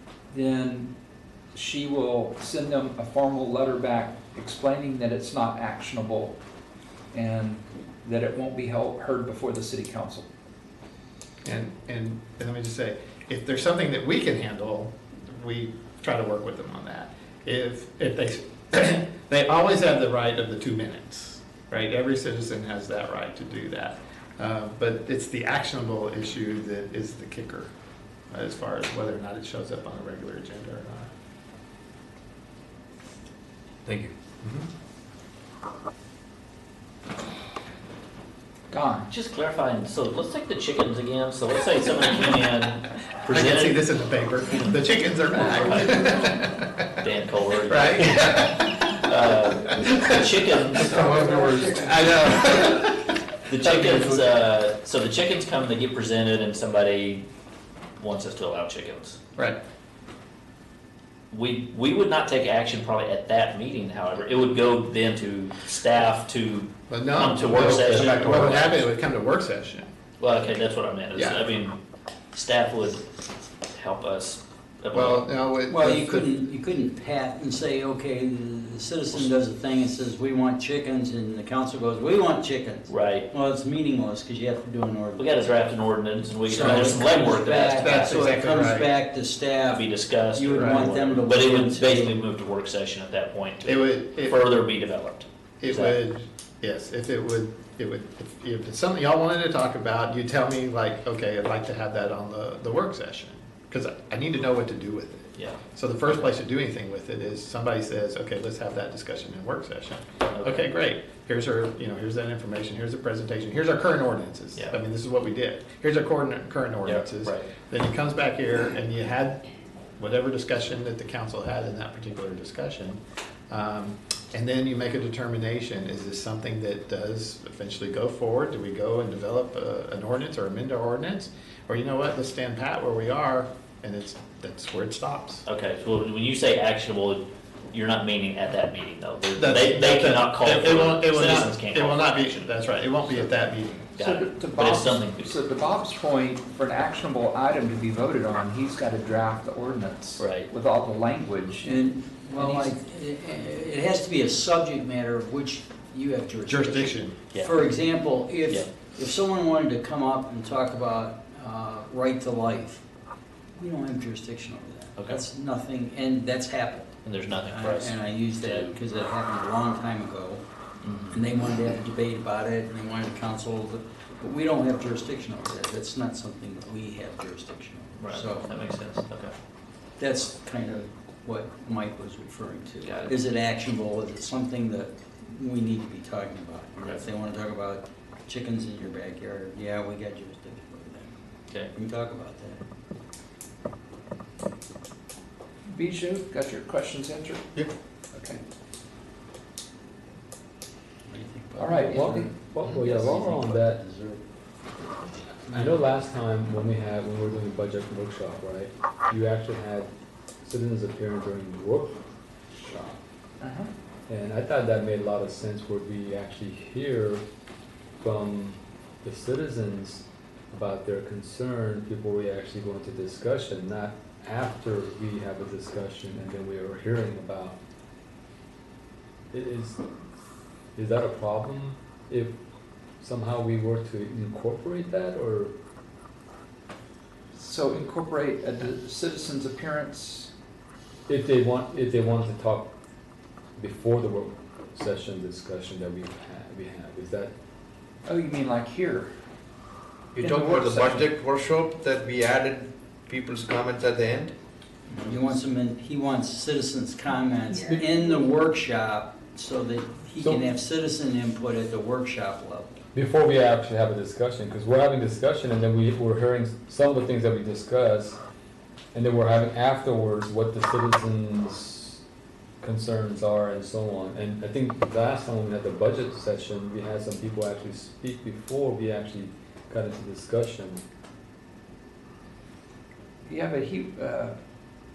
then she will send them a formal letter back explaining that it's not actionable and that it won't be held, heard before the city council. And, and, and let me just say, if there's something that we can handle, we try to work with them on that. If, if they, they always have the right of the two minutes, right? Every citizen has that right to do that. Uh, But it's the actionable issue that is the kicker uh, as far as whether or not it shows up on a regular agenda or not. Thank you. Mm-hmm. Don, Just clarifying, so let's take the chickens again, so let's say someone came in, I can see presented, this in the paper. The chickens are back, Dan Culver. right? Uh, The chickens, I know. the chickens, uh, so the chickens come, and they get presented, and somebody wants us to allow chickens. Right, We, we would not take action probably at that meeting, however, it would go then to staff to, but no. Come to work no, session. What would happen, it would come to work session. well, okay, that's what I meant, is, I Yeah. mean, staff would help us. Well, no, it. Well, the- you the- couldn't, you couldn't pat and say, okay, the the citizen does a thing and says, we want chickens, and the council goes, we want chickens. Right, Well, it's meaningless, because you have to do an we ordinance. gotta draft an ordinance, and we, So there's some it comes legwork that has back- to That's So it exactly comes right. back to staff, be discussed. You would or want them to But it look would into- basically move to work session at that point It to would, it further be developed. It Exactly. would, yes, if it would, it would, if- if it's something y'all wanted to talk about, you tell me like, okay, I'd like to have that on the, the work session. Because I need to know what to do with it. Yeah. So the first place to do anything with it is somebody says, okay, let's have that discussion in work session. Okay, great. Here's our, you know, here's that information, here's the presentation, here's our current ordinances. Yeah. I mean, this is what we did. Here's our current, current ordinances. right. Then it comes back here and you had whatever discussion that the council had in that particular discussion. Um, And then you make a determination, is this something that does eventually go forward? Do we go and develop uh, an ordinance or amend our ordinance? Or you know what, let's stand pat where we are and it's, that's where it stops. Okay, so when you say actionable, you're not meaning at that meeting though. They- That's- They, they that- that- cannot call, for it- it won't- it will not- citizens can't It call will for not be, action. that's right, it won't be at that meeting. Got So it. to But it's something. Bob's, so to Bob's point, for an actionable item to be voted on, he's got to draft the ordinance. Right. With all the language. and, well, And like, he's- it, it has to be a subject matter of which you have jurisdiction. Jurisdiction, Yeah. For example, if, Yeah. if someone wanted to come up and talk about uh, right to life, we don't have jurisdiction over that. Okay. That's nothing, and that's happened. And there's nothing for I- us. Uh, And I use that because it happened a long time ago, Mhm. and they wanted to have a debate about it, and they wanted to counsel, but, but we don't have jurisdiction over that. That's not something that we have jurisdiction over. Right, that So makes sense, okay. that's kind of what Mike was referring to. Is Got it. it actionable? Is it something that we need to be talking about? And Right. If they want to talk about chickens in your backyard, yeah, we got jurisdiction over that. Okay, We can talk about that. Bijou, got your questions answered? Yep. Okay. What do you think about All right, that? well, we- well, well, yeah, while we're on that, I know last time when we had, when we were doing the budget workshop, right, you actually had citizens appearing during the workshop. Uh-huh. And I thought that made a lot of sense where we actually hear from the citizens about their concern before we actually go into discussion, not after we have a discussion and then we are hearing about. I- Is, is that a problem if somehow we were to incorporate that or? So incorporate a d- citizen's appearance. If they want, if they wanted to talk before the work session discussion that we have, we have, is that, Oh, you mean like here? You In talk the about work the session. budget workshop that we added people's comments at the end? He wants them in, he wants citizens' comments in the workshop so that he So- can have citizen input at the workshop level. before we actually have a discussion, because we're having discussion and then we, we're hearing some of the things that we discuss, and then we're having afterwards what the citizens' concerns are and so on. And I think last time we had the budget session, we had some people actually speak before we actually got into discussion. Yeah, but he, uh,